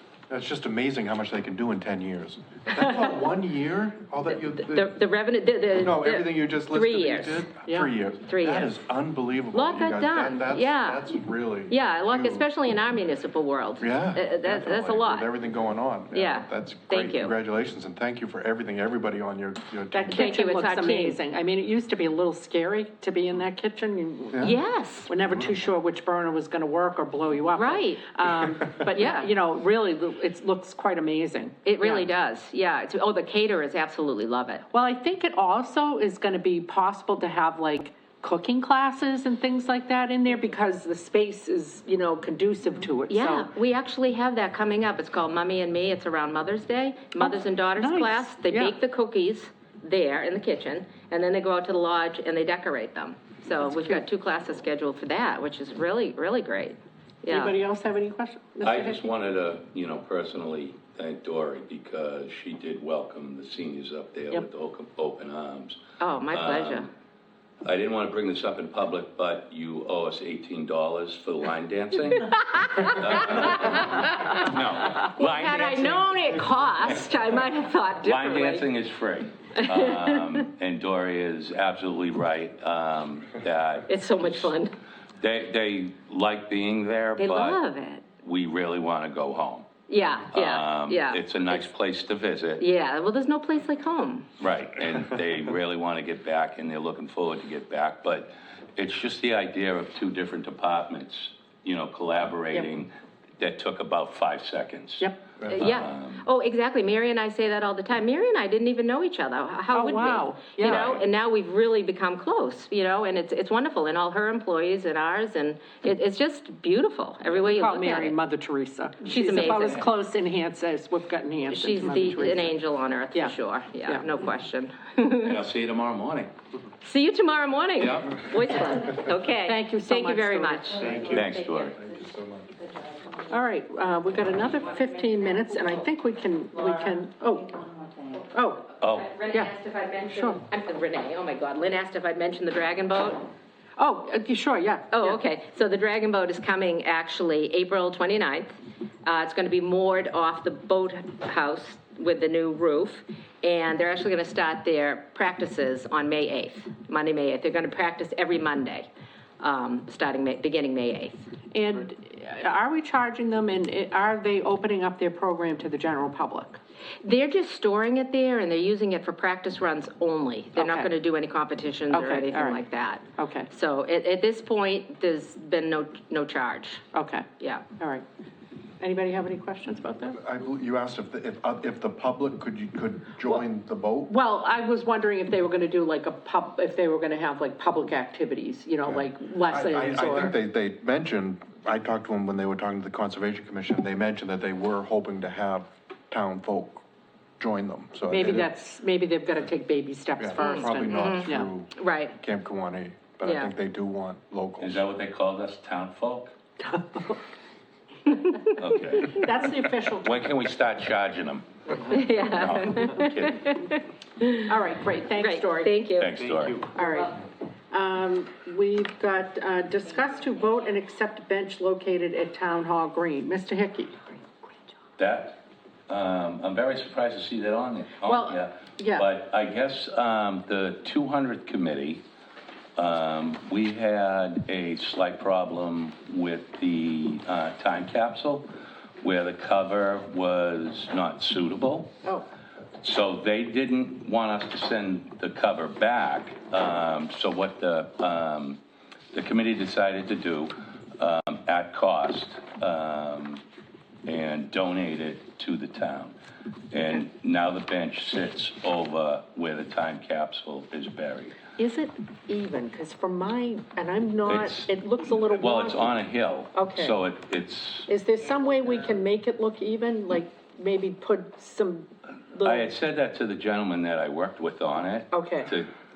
It's just amazing how much they can do in 10 years. That's about one year, all that you, The, the revenue, the, the. no, the- everything you just listed. Three that you years. did? Yeah. Three years. Three That years. is unbelievable. Lot you got guys. done, And that's- yeah. That's really. Yeah, like, huge. especially in our municipal world. Yeah. Uh, That's, that's a definitely, lot. With everything going on. Yeah. That's Thank great. you. Congratulations, and thank you for everything, everybody on your, your That Thank you, team. kitchen it's our looks team. amazing. I mean, it used to be a little scary to be in that kitchen. You- Yes, We're never too sure which burner was going to work or blow you up. Right. Um, But, Yeah. yeah, you know, really, it looks quite amazing. it really Yeah. does. Yeah. It's, oh, the caterers absolutely love it. Well, I think it also is going to be possible to have like cooking classes and things like that in there because the space is, you know, conducive to it. Yeah, So, we actually have that coming up. It's called Mummy and Me. It's around Mother's Day, Mothers and Daughters nice. class. They Yeah. bake the cookies there in the kitchen, and then they go out to the lodge and they decorate them. So we've got two classes scheduled for that, which is really, really great. Anybody Yeah. else have any questions? I Mr. just Hickey? wanted to, you know, personally thank Dory because she did welcome the seniors up there Yep. with open, open arms. Oh, Uh, my pleasure. I didn't want to bring this up in public, but you owe us eighteen dollars for the line dancing. No, line Had I dancing- known it cost, I might have thought Line differently. dancing is free. Um, And Dory is absolutely right, um, that It's so much fun. they, they like being there, They love but it. we really want to go home. Yeah, yeah, Um, yeah. It's a nice place to visit. Yeah, well, there's no place like home. Right, and they really want to get back, and they're looking forward to get back, but it's just the idea of two different departments, you know, collaborating, that took about five seconds. Yep. Uh, Yeah. um, Oh, exactly. Mary and I say that all the time. Mary and I didn't even know each other. How- How Oh, would we? wow. You Yeah. know, and now we've really become close, you know, and it's, it's wonderful. And all her employees and ours, and it, it's just beautiful every way you Call look at Mary it. Mother Teresa. about as amazing. close in hands as we've gotten hands She's into Mother the, an Teresa. angel on earth, for Yeah. sure. Yeah, Yeah. no question. And I'll see you tomorrow morning. See you tomorrow morning. Yeah. Boys Club. Okay. Thank you so Thank you much, very Dory. much. Thanks, Dory. All right, uh, we've got another 15 minutes, and I think we can, we can, oh, oh, Oh, Uh, Renee Yeah. asked if I'd mentioned, Sure. I'm, Renee, oh my God, Lynn asked if I'd mentioned the Dragon Boat. oh, uh, sure, yeah. Oh, yeah. okay. So the Dragon Boat is coming actually April 29th. Uh, It's going to be moored off the boathouse with the new roof, and they're actually going to start their practices on May 8th, Monday, May 8th. They're going to practice every Monday, um, starting, May- beginning May 8th. And uh, are we charging them, and uh, are they opening up their program to the general public? They're just storing it there, and they're using it for practice runs only. They're not Okay. going to do any competitions Okay, or all anything right. like that. Okay. So at at this point, there's been no no charge. Okay. Yeah. All right. Anybody have any questions about that? I bel- You asked if, the- if, uh, if the public could, you could join the boat? Well, I was wondering if they were gonna do like a pub, if they were gonna have like public activities, you know, like I- I, lessons I or. think they, they mentioned, I talked to them when they were talking to the Conservation Commission, they mentioned that they were hoping to have town folk join them, so. Maybe they- that's, maybe they've gotta take baby steps yeah, first. Probably and- Mhm. not yeah. through Right. Camp Kawani, but Yeah. I think they do want is locals. that what they called us, town folk? Okay, That's the official, when can we start charging them? Yeah. all right, great, thanks, Great. Dory. Thank you. Thanks, Dory. All right. Um, we've got, uh, discuss to vote and accept bench located at Town Hall Green. Mr. Hickey? That, um, I'm very surprised to see that on there. on Well, there. yeah. But I guess, um, the two hundredth committee, um, we had a slight problem with the, uh, time capsule where the cover was not suitable. Oh, So they didn't want us to send the cover back. Um, so what the, um, the committee decided to do, um, at cost, um, and donate it to the town. And now the bench sits over where the time capsule is buried. is it even? Because from my, and I'm not, It's- it looks a little wonky. Well, it's on a hill. Okay. So it, it's, Is there some way we can make it look even, like maybe put some I little, had said that to the gentleman that I worked with on it. Okay. To